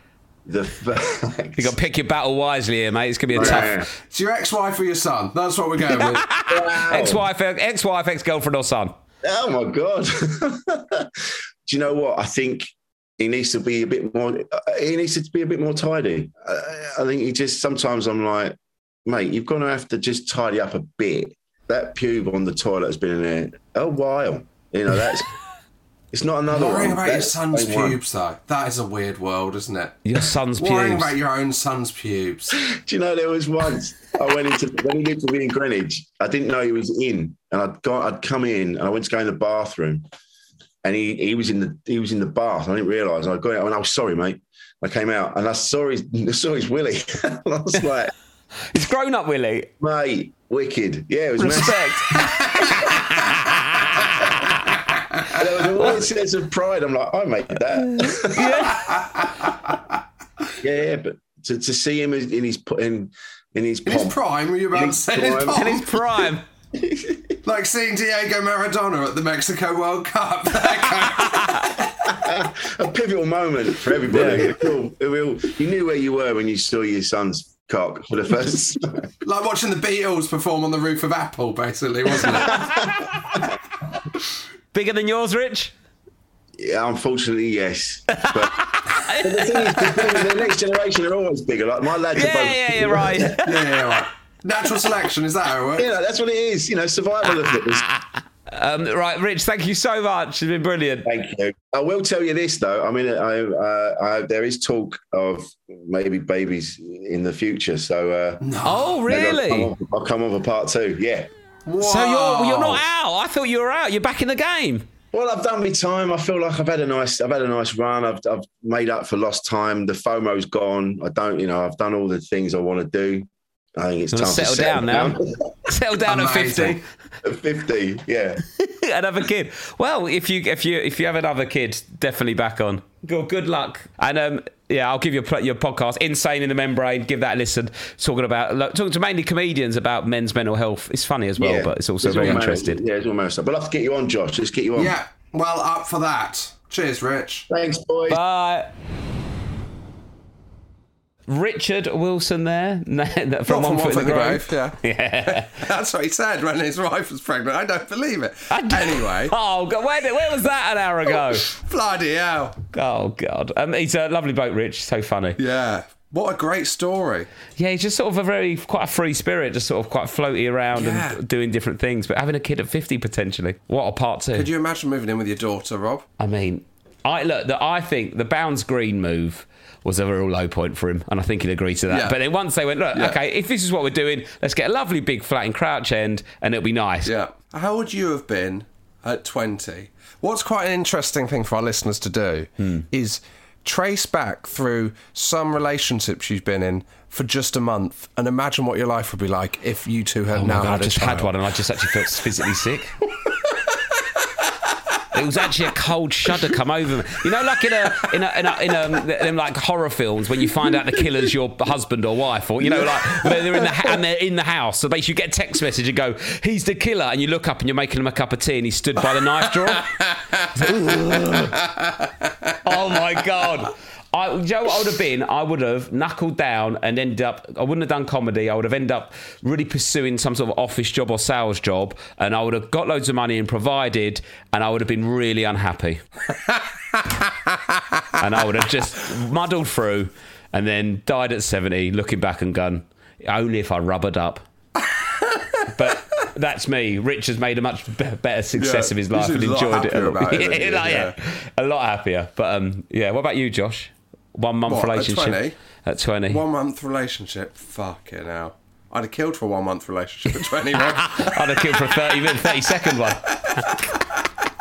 the fact You got to pick your battle wisely here, mate. It's going to be a tough. It's your ex-wife or your son. That's what we're going with. Ex-wife, ex-wife, ex-girlfriend or son. Oh my god! Do you know what? I think he needs to be a bit more. uh, He needs to be a bit more tidy. Uh, I think he just sometimes I'm like, mate, you're gonna have to just tidy up a bit. That pube on the toilet has been in there a while. You know that's. It's not another Worrying one. about your That's son's the same one. pubes, though. That is a weird world, isn't it? Your son's Worrying pubes. about your own son's pubes. Do you know there was once I went into when he lived with me in Greenwich. I didn't know he was in, and I'd got I'd come in and I went to go in the bathroom, and he he was in the he was in the bath. I didn't realise. I got out and I was sorry, mate. I came out and I saw his I saw his willy. and I was like, It's grown up, Willie. mate, wicked. Yeah, it was Respect. There was a weird sense of pride. I'm like, I made that. yeah, yeah, but to, to see him in his in in his In his prime, were you about In to his say? In his, prime. In his prime. like seeing Diego Maradona at the Mexico World Cup. a pivotal moment for everybody. It will- it will- you knew where you were when you saw your son's cock for the first. like watching the Beatles perform on the roof of Apple, basically, wasn't it? Bigger than yours, Rich? yeah, unfortunately, yes. But, but the thing is, the, the next generation are always bigger. Like my lads are Yeah, both. yeah, yeah, right. yeah, yeah, right. Natural selection, is that how it works? You know, that's what it is. You know, survival of fitness. Um, right, Rich, thank you so much. It's been brilliant. Thank you. I will tell you this though. I mean, I, uh, I, there is talk of maybe babies in the future. So uh, Oh, maybe I'll really? come, on, I'll come on for part two. Yeah. So you're you're not out. I thought you were out. You're back in the game. Well, I've done my time. I feel like I've had a nice, I've had a nice run. I've, I've made up for lost time. The FOMO's gone. I don't, you know, I've done all the things I want to do. I think it's time wanna to settle down now? Settle down at Amazing. 50. At fifty, yeah. another kid. Well, if you if you if you have another kid, definitely back on. Good, good luck. And um, yeah, I'll give you a, your podcast, Insane in the Men Brain. Give that a listen. Talking about lo- talking to mainly comedians about men's mental health. It's funny as well, yeah. but it's also all very married- interesting. Yeah, it's almost. married stuff. But I'll have to get you on, Josh. Let's get you on. Yeah, well, up for that. Cheers, Rich. Thanks, boys. Bye. Richard Wilson there from, Not from One Foot in the Grave. Grave, yeah. Yeah. That's what he said when his wife was pregnant. I don't believe it. Anyway. Oh, God, where, where was that an hour ago? Bloody hell. Oh, God. Um, he's a lovely bloke, Rich. So funny. Yeah. What a great story. Yeah, he's just sort of a very, quite a free spirit, just sort of quite floaty around Yeah. and doing different things, but having a kid at 50 potentially. What a part two. Could you imagine moving in with your daughter, Rob? I mean, I look, the, I think the Bounds Green move was a real low point for him, and I think he'd agree to that. Yeah. But then once they went, look, Yeah. okay, if this is what we're doing, let's get a lovely big flat in Crouch End, and it'll be nice. Yeah. How would you have been at 20? What's quite an interesting thing for our listeners to do Hmm. is trace back through some relationships you've been in for just a month and imagine what your life would be like if you two had Oh now God, had I've a just child. had one, and I just actually felt physically sick. It was actually a cold shudder come over me. You know, like in a in a in, a, in a, in like horror films when you find out the killer's your husband or wife, or you know, like they're in the ha- and they're in the house. So basically, you get a text message and go, "He's the killer," and you look up and you're making him a cup of tea, and he's stood by the knife drawer. oh my god. I, you know what I would have been? I would have knuckled down and ended up. I wouldn't have done comedy. I would have ended up really pursuing some sort of office job or sales job, and I would have got loads of money and provided, and I would have been really unhappy. and I would have just muddled through, and then died at seventy, looking back and gone, only if I rubbered up. but. That's me. Rich has made a much be- better success Yeah, of his life and seems a lot enjoyed it. a lot. about it, doesn't he? like, Yeah. yeah, a lot happier. But um, yeah, what about you, Josh? One month What, at relationship 20? At twenty. One month relationship? Fucking hell. I'd have killed for a one month relationship at 20, I'd have killed for a 30 minute, 30 second one. uh,